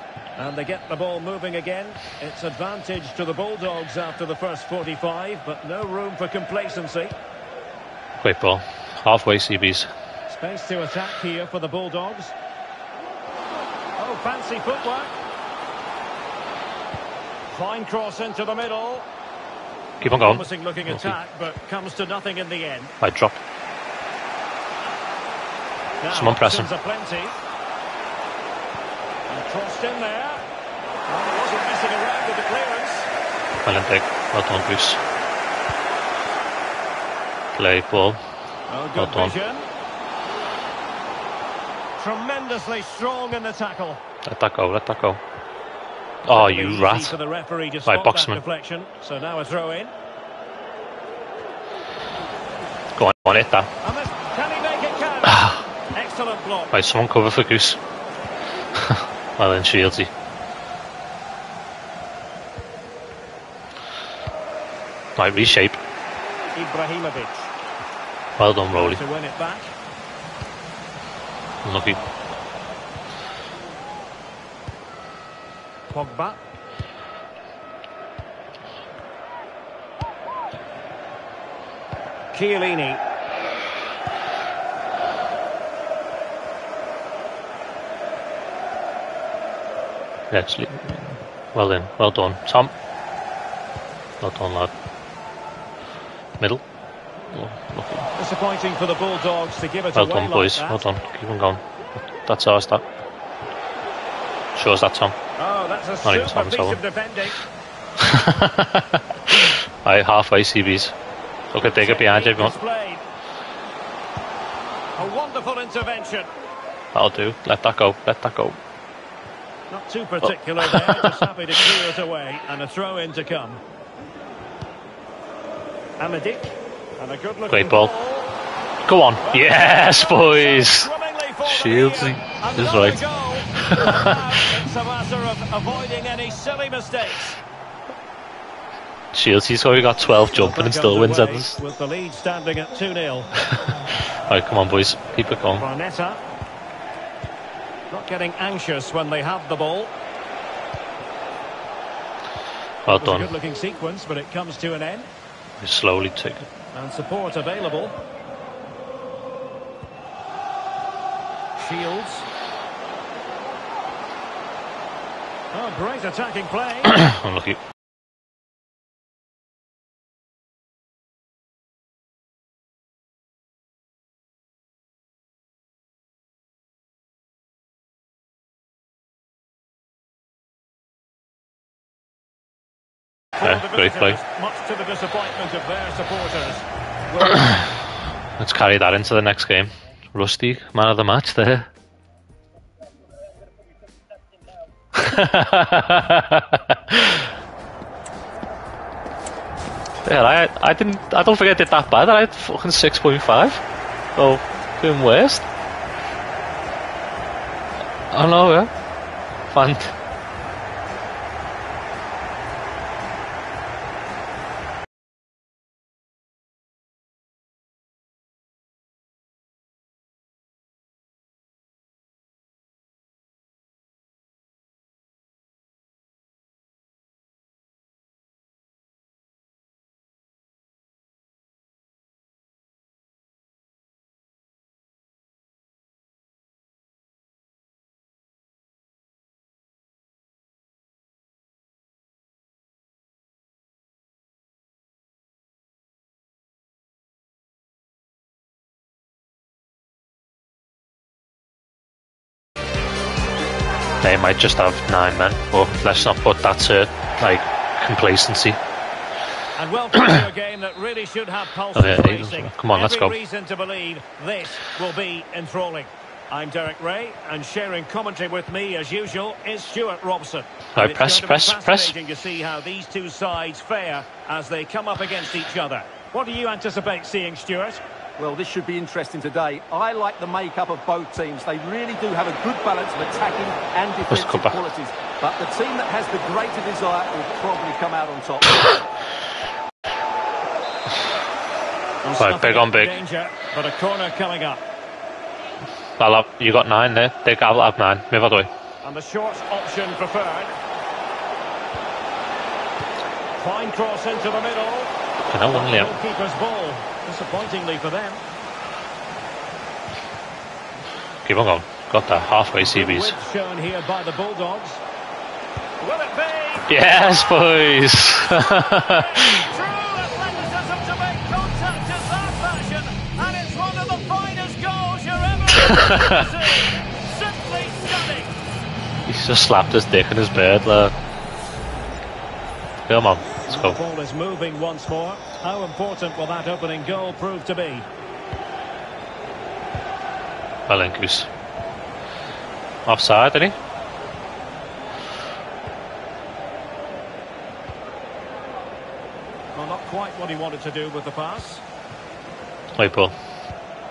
And they get the ball moving again. It's advantage to the Bulldogs after the first 45, but no room for complacency. Great ball. Halfway, CBs. Space to attack here for the Bulldogs. Oh, fancy footwork. Fine cross into the middle. Keep on going. Promising looking Okay. attack, but comes to nothing in the end. I dropped. Now, Someone press him. options are plenty. And crossed in there. Well, he wasn't messing around with Well and big. Well done, Bruce. Play ball. Oh, good done. vision. Tremendously strong in the tackle. Let that go. Let that go. Oh, ah, you rat. For the referee to Right, stop box that him. deflection. So now a throw in. Go on, on hit that. Right, someone cover for Goose. well then, Shieldsy. Right, reshape. Ibrahimovic Well done, Rowley. to win it back. Unlucky. Pogba. Chiellini. Leave- well then, well done. Tom. Well done, lad. Middle. Oh. Disappointing for the Bulldogs to give it Well away done, like boys. that. Well done. Keep on going. That's ours, that. Shows that, Tom. Oh, that's a Not even Thomas piece of defending. Aye, halfway, CBs. Look at it behind you, everyone. A wonderful intervention. That'll do. Let that go. Let that go. Not too particular there, just happy to clear it away and a throw in to come. Amadik and a good looking Great ball. Go on. Yes, boys. Shieldsy is right. it's a matter of avoiding any silly mistakes. Shields, already got 12 jumping and still wins Edmonds. With the lead standing at 2-0. Right, come on, boys. Keep it going. Barnetta. Not getting anxious when they have the ball. Well done. good looking sequence, but it comes to an end. Slowly take it. And support available. Shields. Oh, great attacking play. Unlucky. Yeah, great play. Much to the disappointment of their supporters. Let's carry that into the next game. Rusty, man of the match there. yeah, I I didn't I don't think I did that bad. I had fucking six point five. Oh, doing worst. I know, yeah. Fun. They might just have nine men, but let's not put that to like complacency. And welcome to a game that really should have oh, pulses Oh, yeah, racing. Come on, let's Every go. reason to believe this will be enthralling. I'm Derek Ray, and sharing commentary with me, as usual, is Stuart Robson. Right, And press, going to be press, press. to see how these two sides fare as they come up against each other. What do you anticipate seeing, Stuart? Well, this should be interesting today. I like the makeup of both teams. They really do have a good balance of attacking and defensive qualities. But the team that has the greater desire will probably come out on top. And Right, big on big. Danger, but a corner coming up. I'll you got nine there. Dig, I'll have nine. Move out the way. And the short option preferred. Fine cross into the middle. You know, one Liam. Goalkeeper's ball. Disappointingly for them. Keep on going. Got that halfway CBs. Shown here by the Bulldogs. Will it be? Yes, boys. True athleticism to make contact in that fashion, and it's one of the finest goals you're ever going to see. Simply stunning. He's just slapped his dick in his bed, lad. Come on, let's go. The ball is moving once more. How important will that opening goal prove to be? Goose. Offside, any? Well, not quite what he wanted to do with the pass. White ball.